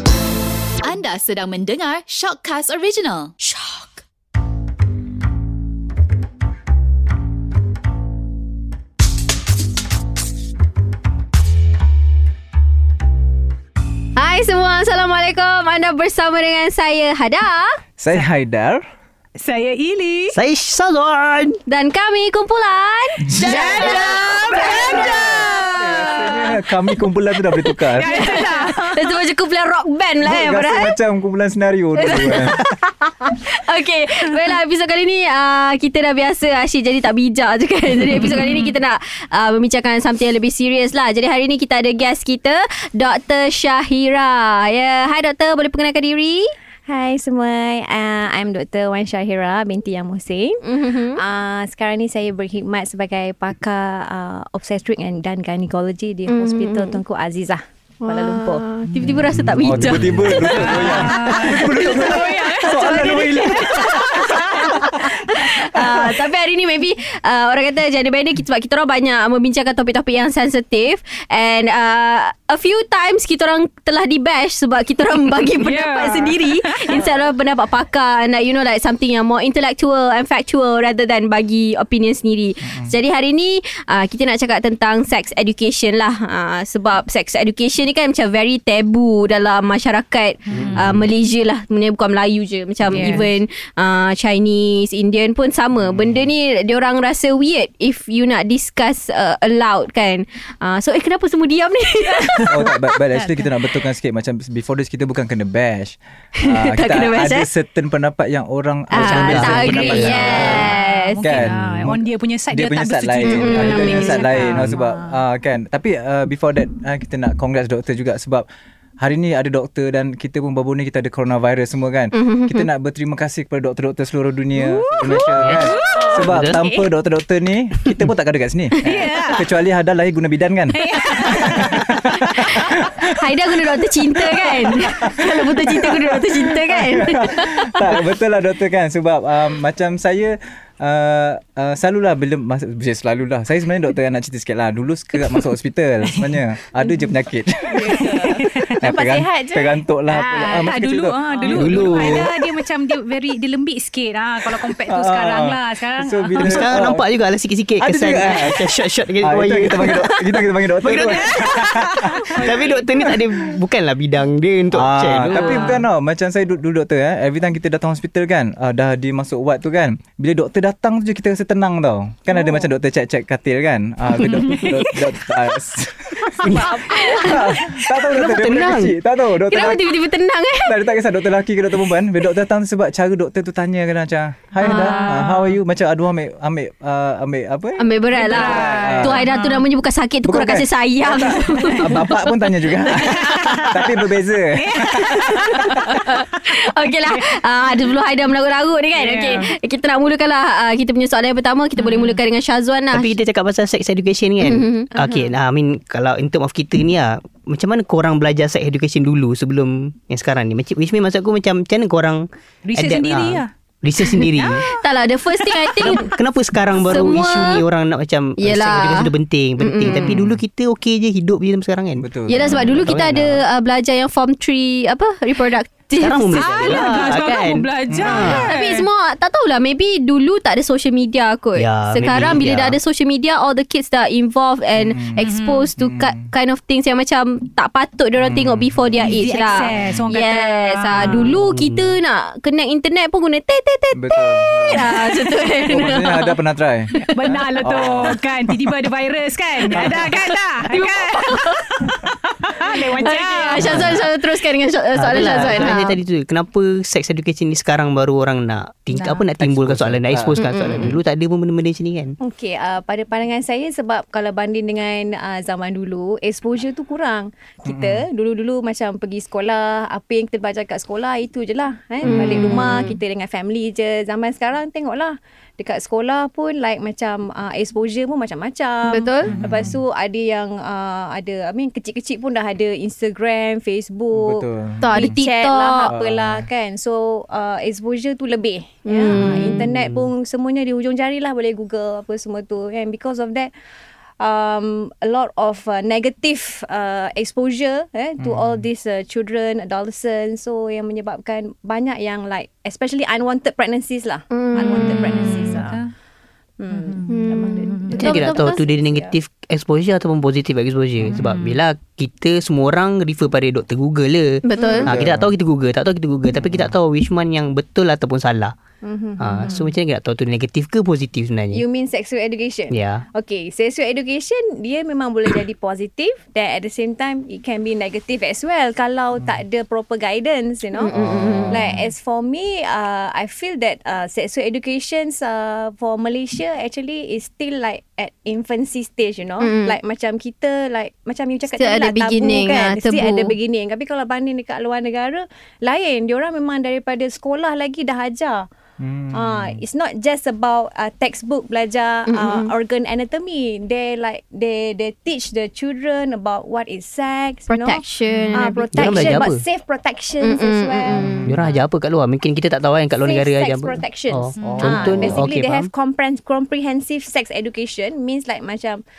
Anda sedang mendengar Shockcast Original. Shock. Hai semua, Assalamualaikum. Anda bersama dengan saya Hada Saya Haidar. Saya Ili. Saya Salon. dan kami kumpulan Jada Brenda. Ah. Biasanya kami kumpulan tu dah boleh tukar. Ya, Itu macam kumpulan rock band lah eh Rasa padahal. macam kumpulan senario dulu kan. Okay Baiklah episod kali ni uh, Kita dah biasa Asyik jadi tak bijak je kan Jadi episod kali ni kita nak uh, Membincangkan something yang lebih serius lah Jadi hari ni kita ada guest kita Dr. Syahira yeah. Hai doktor Boleh perkenalkan diri? Hai semua, uh, I'm Dr. Wan Syahira binti Yang Musin. Mm-hmm. Uh, sekarang ni saya berkhidmat sebagai pakar uh, obstetric and, dan gynecology di mm-hmm. Hospital Tunku Azizah, Kuala Lumpur. Tiba-tiba rasa tak Oh, bijak tiba-tiba lutut goyang. Tiba-tiba lutut goyang. Soalan dua hilang. Ah, tapi hari ni maybe uh, orang kata jadi benda kita sebab kita orang banyak membincangkan topik-topik yang sensitif and uh, a few times kita orang telah dibash sebab kita orang bagi pendapat sendiri instead of pendapat pakar and like, you know like something yang more intellectual and factual rather than bagi opinion sendiri. Jadi hari ni uh, kita nak cakap tentang sex education lah uh, sebab sex education ni kan macam very tabu dalam masyarakat Hmm. uh, Malaysia lah sebenarnya bukan Melayu je macam Yeah. even even uh, Chinese, Indian pun sama. Hmm. Benda ni diorang rasa weird if you nak discuss uh, aloud kan. Uh, so eh kenapa semua diam ni? Oh tak, but, but actually kita nak betulkan sikit. Macam before this kita bukan kena bash. Ah, Tak kita kena bash, ada eh? certain pendapat yang orang macam Ah, beza tak agree. pendapat yang orang. Yes. Kan? Mungkin lah. On dia punya side dia, punya tak side lain. bersetuju. Ah, Dia Apa punya yang side dia lain cakap. no, sebab ah, kan. Tapi uh, before that ah, kita nak congrats doktor juga sebab hari ni ada doktor dan kita pun baru ni kita ada coronavirus semua kan. Mm-hmm. Kita nak berterima kasih kepada doktor-doktor seluruh dunia Indonesia kan. Sebab Betul. tanpa doktor-doktor ni kita pun tak ada kat sini. Kecuali Hadal lahir guna bidan kan. Haida guna doktor cinta kan? Kalau betul cinta guna doktor cinta kan? tak betul lah doktor kan sebab um, macam saya Uh, uh, selalulah bila masuk bukan selalulah saya sebenarnya doktor anak cerita sikit lah dulu suka masuk hospital sebenarnya ada je penyakit yeah. Nampak sihat je. terantuk lah apa lah. Ah, tak, masa kecil dulu, tu. ah, dulu Dulu. dulu Aida dia macam dia very dia lembik sikit ah kalau compared tu Ah, sekarang ah. lah sekarang So, bila- Tapi sekarang Oh. nampak juga lah sikit-sikit Ada kesan. juga, eh? ah, Macam shot-shot gitu. Ah, Ah, itu kita panggil doktor kita, kita panggil doktor, Panggil tu. Tapi doktor ni tak ada, bukanlah bidang dia untuk Ah, check tu. Tapi bukan tau Macam saya duduk, duduk doktor eh. Every time kita datang hospital kan uh, Dah dia masuk ward tu kan Bila doktor datang tu je Kita rasa tenang tau Kan oh. ada macam doktor cek-cek katil kan uh, dok, dok, dok, uh, s- tak, tak tahu doktor dia tenang? tenang. kecil Tak tahu doktor Kenapa lelaki- tiba-tiba tenang eh? tak, dia tak kisah doktor lelaki ke doktor perempuan Bila doktor datang tu sebab Cara doktor tu tanya kan macam Hi Hada uh, How are you Macam aduh ambil Ambil, uh, ambil apa eh? Ah. Ambil berat lah. Tu Haida tu namanya bukan sakit tu Bukan, kan? kurang kasih bukan. sayang. Ah, Bapak pun tanya juga Tapi berbeza Okey lah uh, Sebelum Haida melagut-lagut ni kan Yeah. Okey Ya. Kita nak mulakan lah uh, Kita punya soalan yang pertama Kita boleh mulakan dengan Syazwan lah Hmm. Tapi kita cakap pasal sex education ni kan. Mhm. Okay, nah, I mean kalau in term of kita ni lah, macam mana korang belajar sex education dulu sebelum yang sekarang ni? Macam, which mean maksud aku macam, macam mana korang Research adapt, sendiri ah? lah. Research sendiri. Tak lah the first thing I think Kenapa sekarang baru Semua- isu ni orang nak macam eh, Yelah. sex education tu penting, penting. Tapi dulu kita okey je hidup je sampai sekarang kan. Betul Yelah sebab dulu kita Tak ada uh, belajar yang form 3 apa reproductive. Ah, lah. Sekarang pun boleh Alah, belajar belajar kan. kan? belajar. Tapi semua tak tahulah maybe dulu tak ada social media kot. Ya, Sekarang bila maybe, ya. Hmm. dah ada social media all the kids dah involved and exposed to ki- kind of things yang macam tak patut dia orang Hmm. tengok before their age Easy lah. access, orang kata. yes. Ah. Ah. Hmm. dulu kita nak connect internet pun guna tet tet tet. Betul Hmm. Ah, macam tu kan. Oh, maksudnya Hada pernah try Benar lah tu kan Tiba-tiba ada virus kan Ada kan tak Kan Lewat Okay, jam Syazwan, Syazwan teruskan dengan so- Ah, soalan itulah. Syazwan. Soalan Ha. saya tadi tu Kenapa sex education ni Sekarang baru orang nak ting- Nak Apa nak timbulkan expose. soalan lah. Nak Ah. expose kan soalan Dulu tak ada pun benda-benda macam ni kan Okey, uh, pada pandangan saya sebab kalau banding dengan uh, zaman dulu, exposure tu kurang. Kita mm-hmm. dulu-dulu macam pergi sekolah, apa yang kita belajar kat sekolah itu je lah. Eh? Balik rumah, kita dengan family je. Zaman sekarang tengoklah dekat sekolah pun like macam uh, exposure pun macam-macam. Betul. Lepas tu ada yang uh, ada I mean kecil-kecil pun dah ada Instagram, Facebook. Betul. Tak, Ah, ada WeChat TikTok. lah apalah kan. So uh, exposure tu lebih. Ya. Hmm. Internet pun semuanya di hujung jari lah boleh Google apa semua tu. And because of that um a lot of uh, negative uh, exposure eh, to Hmm. all these uh, children adolescents so yang menyebabkan banyak yang like especially unwanted pregnancies lah Hmm. unwanted pregnancies lah hmm. Memang dia- dia- Kita tidak tahu tu dia negative Ya. exposure ataupun positive exposure hmm. sebab bila kita semua orang refer pada doktor Google le. Hmm. Betul. Ha, kita tak tahu kita Google, tak tahu kita Google tapi kita tak tahu which one yang betul ataupun salah. Ha, so macam mana kita nak tahu tu negatif ke positif sebenarnya? Mm-hmm. you mean sexual education Ya. Okay, sexual education dia memang boleh jadi positif dan at the same time it can be negative as well kalau tak ada proper guidance, you know. Like as for me, uh, I feel that uh, sexual education uh, for Malaysia actually is still like at infancy stage, you know. Like macam kita like macam you cakap Still tadi at the lah, beginning, tabu kan. ah, Still at the tabu. beginning. Tapi kalau banding dekat luar negara, lain. Diorang memang daripada sekolah lagi dah ajar. Hmm. Ah, it's not just about uh, textbook belajar uh, organ anatomy. They like they they teach the children about what is sex, Protection. you know, ah Diorang protection, belajar but apa? safe protections as well. Hmm. Diorang ajar apa kat luar? Mungkin kita tak tahu kan kat Safe luar negara sex ajar apa. protections. Oh. Ah, Contohnya basically okay, they faham. have compre- comprehensive sex education means like macam